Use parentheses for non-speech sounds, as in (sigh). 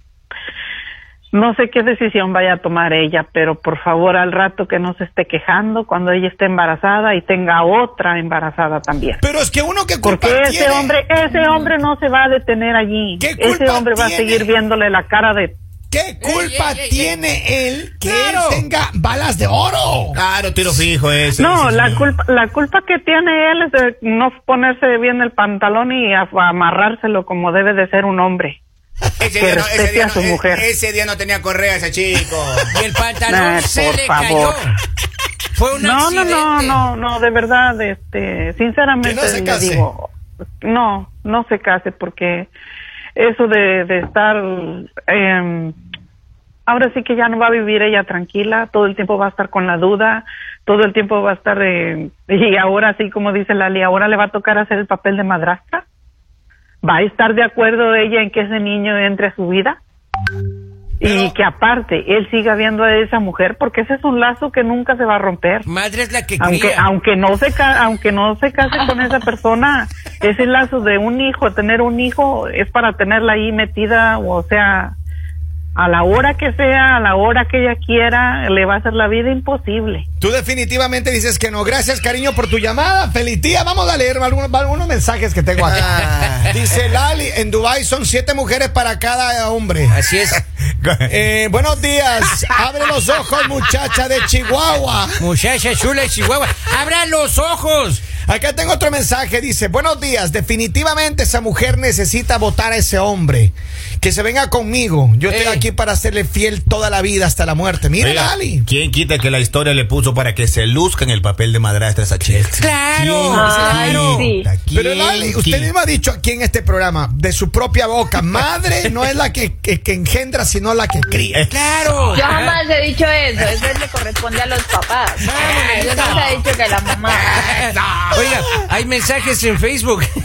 no sé qué decisión vaya a tomar ella, pero por favor al rato que no se esté quejando cuando ella esté embarazada y tenga otra embarazada también. Pero es que uno que culpa Porque este ese tiene. hombre, ese hombre no se va a detener allí. ¿Qué Ese culpa hombre va a tiene? seguir viéndole la cara de ¿Qué culpa ey, ey, tiene él que Claro. Ah. él tenga balas de oro? Claro, tiro fijo ese. No, ese la señor. (laughs) culpa, la culpa que tiene él es de no ponerse bien el pantalón y a- amarrárselo como debe de ser un hombre. Ese que día, no, ese, respete día a no, su e- mujer. ese día no tenía correa ese chico. Y el pantalón Nah, se por le favor. cayó. Fue un No, no, accidente. no, no, no, de verdad, este, sinceramente Que no se le case. digo, no, no se case porque eso de, de estar, em, ahora sí que ya no va a vivir ella tranquila, todo el tiempo va a estar con la duda, todo el tiempo va a estar, em, (laughs) y ahora sí, como dice Lali, ahora le va a tocar hacer el papel de madrastra. ¿Va a estar de acuerdo ella en que ese niño entre a su vida? Y que aparte él siga viendo a esa mujer porque ese es un lazo que nunca se va a romper. Madre es la que Aunque cría. aunque no se ca- aunque no se case con esa persona, ese lazo de un hijo, tener un hijo es para tenerla ahí metida, o sea, a la hora que sea, a la hora que ella quiera, le va a hacer la vida imposible. Tú definitivamente dices que no. Gracias, cariño, por tu llamada. Feliz día. Vamos a leer algunos, algunos mensajes que tengo Ah. acá. Dice Lali, en Dubai son siete mujeres para cada hombre. Así es. Eh, buenos días. Abre los ojos, muchacha de Chihuahua. Muchacha chula de Chihuahua. ¡Abra los ojos! Acá tengo otro mensaje, dice, buenos días, definitivamente esa mujer necesita votar a ese hombre, que se venga conmigo, yo estoy Ey. aquí para serle fiel toda la vida hasta la muerte, mira Oiga, Lali. ¿Quién quita que la historia le puso para que se luzca en el papel de madrastra esa chica? ¡Claro! Ay, ¡Claro! sí. ¿Quién Pero Lali, usted quita? mismo ha dicho aquí en este programa, de su propia boca, madre no es la que, que- que engendra, sino la que cría. ¡Claro! Yo jamás he dicho eso, eso le corresponde a los papás. Yo no he dicho que la mamá. Oiga, hay mensajes en Facebook.